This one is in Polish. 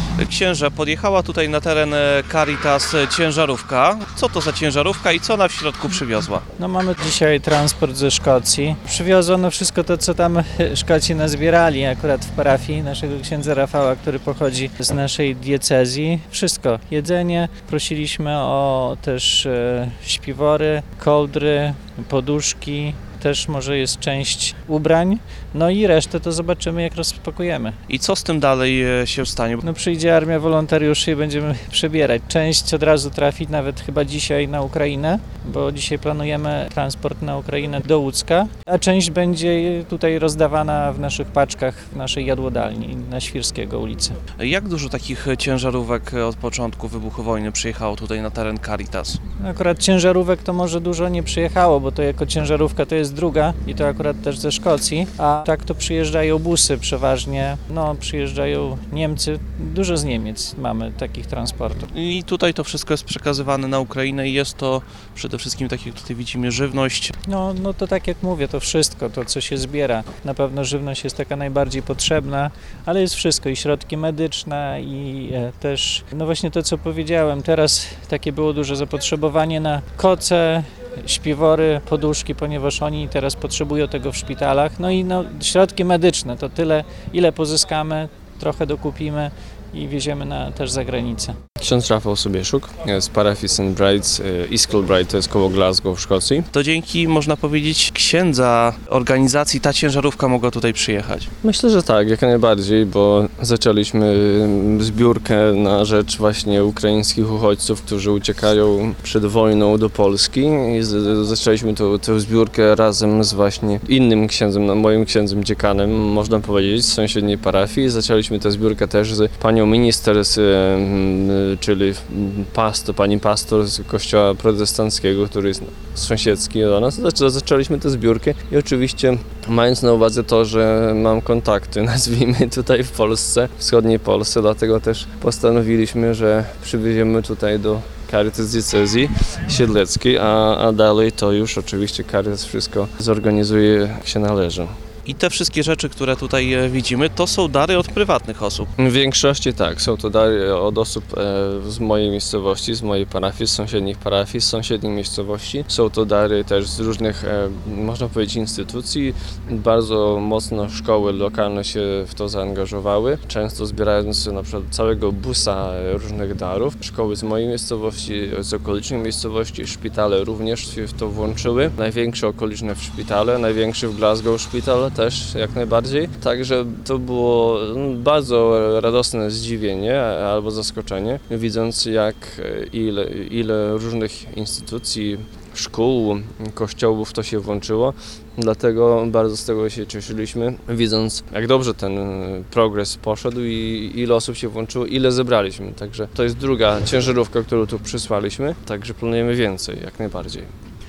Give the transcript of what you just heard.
Księże, podjechała tutaj na teren e, Caritas e, ciężarówka. Co to za ciężarówka i co ona w środku przywiozła? No mamy dzisiaj transport ze Szkocji. Przywioziono wszystko to, co tam Szkoci nazbierali akurat w parafii naszego księdza Rafała, który pochodzi z naszej diecezji. Wszystko, jedzenie. Prosiliśmy o też e, śpiwory, kołdry, poduszki. Też może jest część ubrań. No i resztę to zobaczymy, jak rozpakujemy. I co z tym dalej się stanie? No przyjdzie armia wolontariuszy i będziemy przebierać. Część od razu trafi nawet chyba dzisiaj na Ukrainę, bo dzisiaj planujemy transport na Ukrainę do Łódzka, a część będzie tutaj rozdawana w naszych paczkach w naszej jadłodalni na Świrskiego ulicy. Jak dużo takich ciężarówek od początku wybuchu wojny przyjechało tutaj na teren Caritas? Akurat ciężarówek to może dużo nie przyjechało, bo to jako ciężarówka to jest druga i to akurat też ze Szkocji, a tak to przyjeżdżają busy przeważnie, no przyjeżdżają Niemcy, dużo z Niemiec mamy takich transportów. I tutaj to wszystko jest przekazywane na Ukrainę i jest to przede wszystkim, tak jak tutaj widzimy, żywność. No, no to tak jak mówię, to wszystko, to co się zbiera. Na pewno żywność jest taka najbardziej potrzebna, ale jest wszystko i środki medyczne i e, też, no właśnie to co powiedziałem, teraz takie było duże zapotrzebowanie na koce, śpiwory, poduszki, ponieważ oni teraz potrzebują tego w szpitalach. No i no, środki medyczne, to tyle, ile pozyskamy, trochę dokupimy i wieziemy na, też za granicę. Ksiądz Rafał Sobieszuk z parafii St. Bride's, East Kilbride, to jest koło Glasgow w Szkocji. To dzięki, można powiedzieć, księdza organizacji ta ciężarówka mogła tutaj przyjechać. Myślę, że tak, jak najbardziej, bo zaczęliśmy zbiórkę na rzecz właśnie ukraińskich uchodźców, którzy uciekają przed wojną do Polski i zaczęliśmy tą, tę zbiórkę razem z właśnie innym księdzem, no, moim księdzem dziekanem, można powiedzieć, z sąsiedniej parafii. Zaczęliśmy tę zbiórkę też z panią minister, z, em, czyli pastor, pani pastor z kościoła protestanckiego, który jest sąsiedzki do nas. Zaczę- Zaczęliśmy tę zbiórkę i oczywiście mając na uwadze to, że mam kontakty, nazwijmy tutaj w Polsce, wschodniej Polsce, dlatego też postanowiliśmy, że przywieziemy tutaj do Caritas Diecezji Siedleckiej, a, a dalej to już oczywiście Caritas wszystko zorganizuje jak się należy. I te wszystkie rzeczy, które tutaj e, widzimy, to są dary od prywatnych osób. W większości tak, są to dary od osób e, z mojej miejscowości, z mojej parafii, z sąsiednich parafii, z sąsiednich miejscowości. Są to dary też z różnych, e, można powiedzieć, instytucji. Bardzo mocno szkoły lokalne się w to zaangażowały, często zbierając na przykład całego busa różnych darów. Szkoły z mojej miejscowości, z okolicznych miejscowości, szpitale również się w to włączyły. Największe okoliczne w szpitale, największy w Glasgow szpital też jak najbardziej. Także to było mm, bardzo radosne zdziwienie albo zaskoczenie, widząc jak e, ile, ile różnych instytucji, szkół, kościołów to się włączyło. Dlatego bardzo z tego się cieszyliśmy, widząc jak dobrze ten e, progres poszedł i ile osób się włączyło, ile zebraliśmy. Także to jest druga ciężarówka, którą tu przysłaliśmy, także planujemy więcej, jak najbardziej.